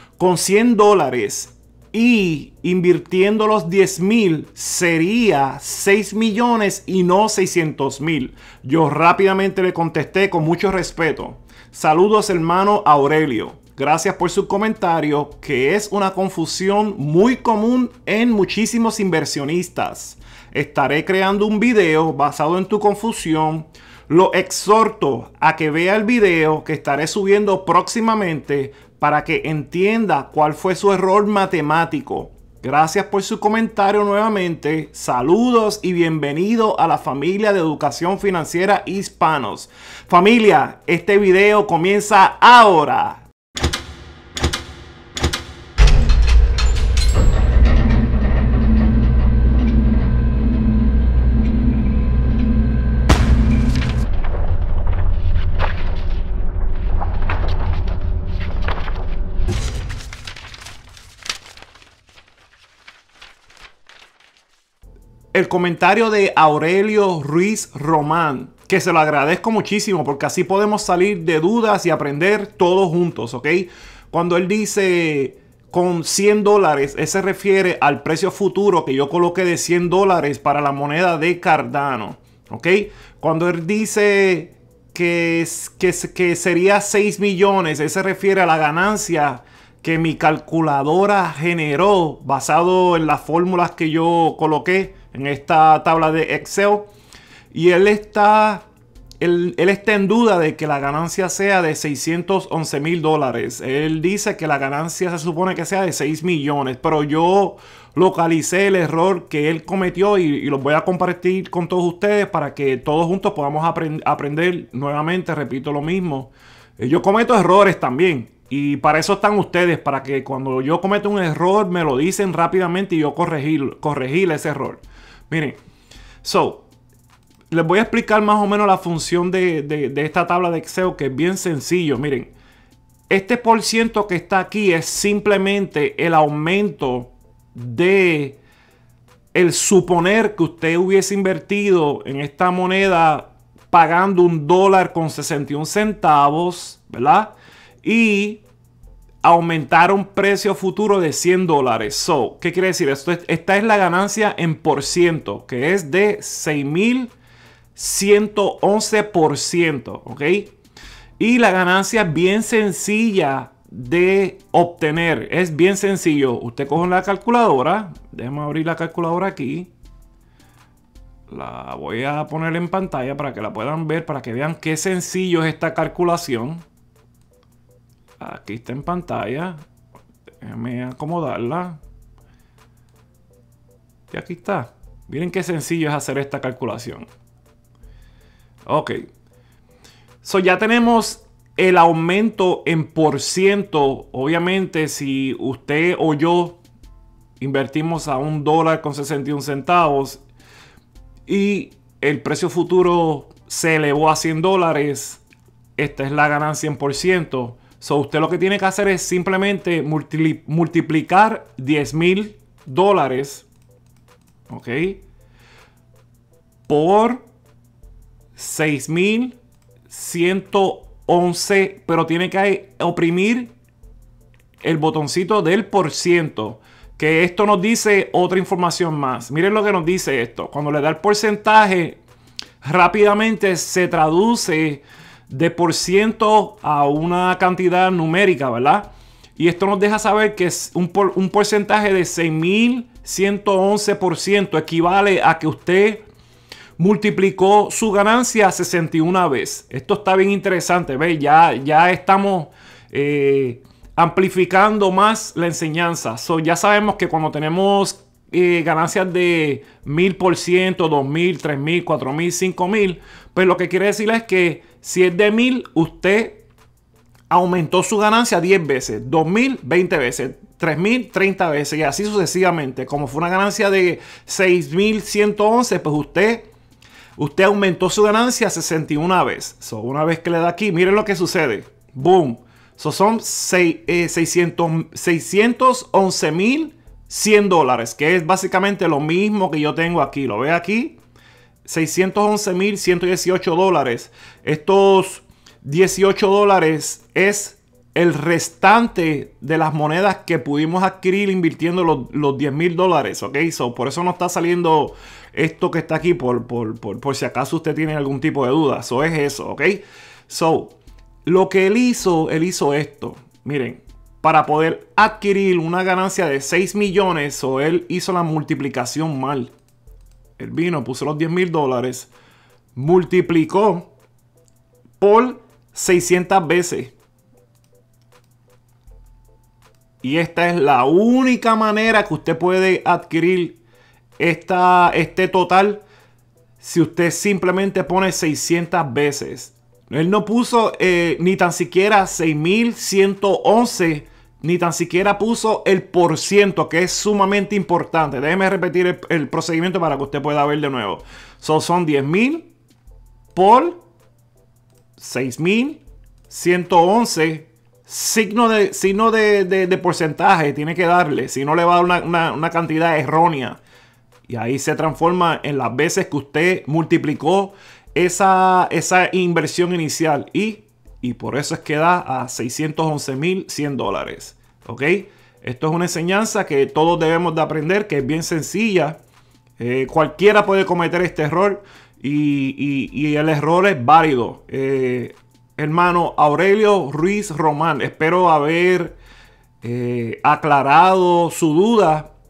con 100 dólares y invirtiendo los 10 mil sería 6 millones y no 600 mil. Yo rápidamente le contesté con mucho respeto. Saludos hermano Aurelio. Gracias por su comentario, que es una confusión muy común en muchísimos inversionistas. Estaré creando un video basado en tu confusión. Lo exhorto a que vea el video que estaré subiendo próximamente para que entienda cuál fue su error matemático. Gracias por su comentario nuevamente. Saludos y bienvenido a la familia de educación financiera hispanos. Familia, este video comienza ahora. El comentario de Aurelio Ruiz Román, que se lo agradezco muchísimo porque así podemos salir de dudas y aprender todos juntos, ¿ok? Cuando él dice con 100 dólares, ese se refiere al precio futuro que yo coloqué de 100 dólares para la moneda de Cardano, ¿ok? Cuando él dice que, que, sería 6 millones, ese se refiere a la ganancia que mi calculadora generó basado en las fórmulas que yo coloqué en esta tabla de Excel. Y él está, él, está en duda de que la ganancia sea de 611 mil dólares. Él dice que la ganancia se supone que sea de 6 millones, pero yo localicé el error que él cometió y, y lo voy a compartir con todos ustedes para que todos juntos podamos aprender nuevamente, repito lo mismo. Eh, yo cometo errores también. Y para eso están ustedes, para que cuando yo cometo un error me lo dicen rápidamente y yo corregir, corregir ese error. Miren, so, les voy a explicar más o menos la función de, esta tabla de Excel que es bien sencillo. Miren, este por ciento que está aquí es simplemente el aumento de el suponer que usted hubiese invertido en esta moneda pagando un dólar con 61 centavos, ¿verdad? Y aumentaron precio futuro de 100 dólares. ¿qué quiere decir? Esto esta es la ganancia en por ciento, que es de 6.111%, ¿ok? Y la ganancia bien sencilla de obtener. Es bien sencillo. Usted coge la calculadora. Déjame abrir la calculadora aquí. La voy a poner en pantalla para que la puedan ver, para que vean qué sencillo es esta calculación. Aquí está en pantalla. Déjame acomodarla. Y aquí está. Miren qué sencillo es hacer esta calculación. Ok. So ya tenemos el aumento en por ciento. Obviamente, si usted o yo invertimos a un dólar con 61 centavos y el precio futuro se elevó a 100 dólares, esta es la ganancia en por ciento. So, usted lo que tiene que hacer es simplemente multiplicar 10 mil dólares. ¿Ok? Por 6.111. Pero tiene que oprimir el botoncito del por ciento. Que esto nos dice otra información más. Miren lo que nos dice esto. Cuando le da el porcentaje, rápidamente se traduce de por ciento a una cantidad numérica, ¿verdad? Y esto nos deja saber que es un, porcentaje de 6.111% equivale a que usted multiplicó su ganancia 61 veces. Esto está bien interesante, ¿ves? Ya, ya estamos eh, amplificando más la enseñanza. So, ya sabemos que cuando tenemos eh, ganancias de 1000%, 2000, 3000, 4000, 5000, pues lo que quiere decir es que si es de 1000, usted aumentó su ganancia 10 veces, 2000, 20 veces, 3000, 30 veces y así sucesivamente. Como fue una ganancia de 6111, pues usted, usted aumentó su ganancia 61 veces. So, una vez que le da aquí, miren lo que sucede. Boom. So, son 600, 611 mil 100 dólares, que es básicamente lo mismo que yo tengo aquí. ¿Lo ve aquí? 611.118 dólares. Estos 18 dólares es el restante de las monedas que pudimos adquirir invirtiendo los, los 10 mil dólares, ¿ok? So, por eso no está saliendo esto que está aquí, por, por, por, si acaso usted tiene algún tipo de duda. Eso es eso, ¿ok? So, lo que él hizo, él hizo esto. Miren, para poder adquirir una ganancia de 6 millones, o él hizo la multiplicación mal. Él vino, puso los 10 mil dólares, multiplicó por 600 veces. Y esta es la única manera que usted puede adquirir esta, este total si usted simplemente pone 600 veces. Él no puso eh, ni tan siquiera 6111, ni tan siquiera puso el por ciento, que es sumamente importante. Déjeme repetir el, procedimiento para que usted pueda ver de nuevo. So, son 10.000 por 6111 signo de, signo de, porcentaje tiene que darle, si no le va a dar una, cantidad errónea. Y ahí se transforma en las veces que usted multiplicó esa, esa inversión inicial. Y, y por eso es que da a 611.100 dólares. ¿Ok? Esto es una enseñanza que todos debemos de aprender, que es bien sencilla. Eh, cualquiera puede cometer este error y, el error es válido. Eh, hermano Aurelio Ruiz Román. Espero haber eh, aclarado su duda